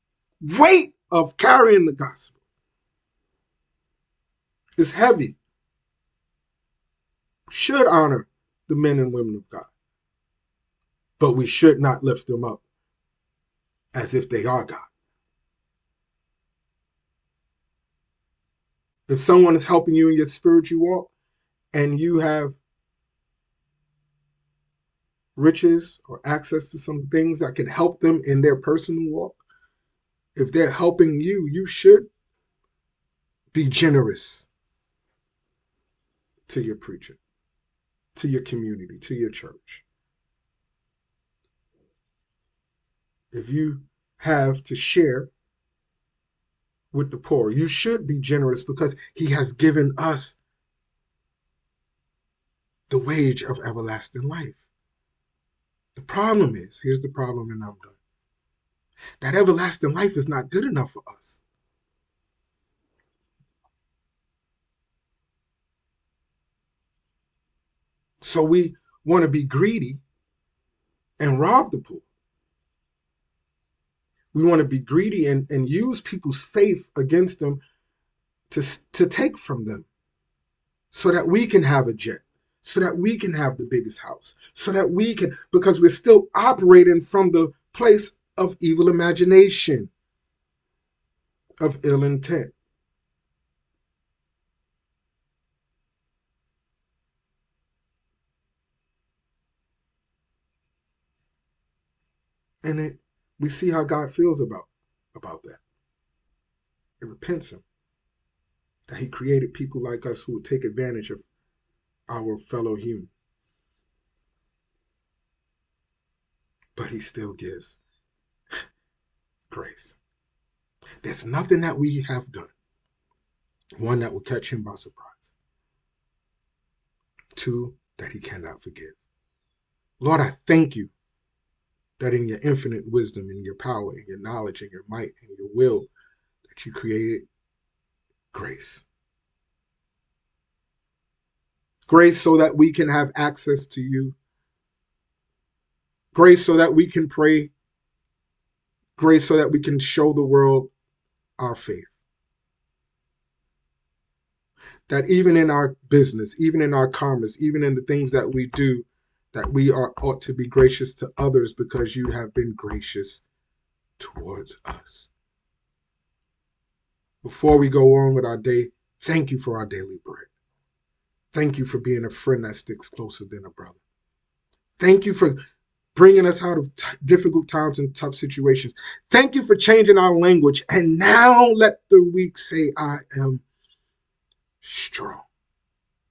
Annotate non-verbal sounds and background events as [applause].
weight of carrying the gospel is heavy should honor the men and women of God. But we should not lift them up as if they are God. If someone is helping you in your spiritual walk and you have riches or access to some things that can help them in their personal walk, if they're helping you, you should be generous to your preacher, to your community, to your church. If you have to share with the poor, you should be generous because he has given us the wage of everlasting life. The problem is here's the problem, and I'm done. That everlasting life is not good enough for us. So we want to be greedy and rob the poor. We want to be greedy and, and use people's faith against them to, to take from them so that we can have a jet, so that we can have the biggest house, so that we can, because we're still operating from the place of evil imagination, of ill intent. And it, we see how God feels about, about that. It repents him that he created people like us who would take advantage of our fellow human. But he still gives [laughs] grace. There's nothing that we have done, one, that will catch him by surprise, two, that he cannot forgive. Lord, I thank you that in your infinite wisdom, in your power, in your knowledge, in your might, in your will, that you created grace. Grace so that we can have access to you. Grace so that we can pray. Grace so that we can show the world our faith. That even in our business, even in our commerce, even in the things that we do, that we are ought to be gracious to others because you have been gracious towards us. Before we go on with our day, thank you for our daily bread. Thank you for being a friend that sticks closer than a brother. Thank you for bringing us out of t- difficult times and tough situations. Thank you for changing our language. And now let the weak say, I am strong.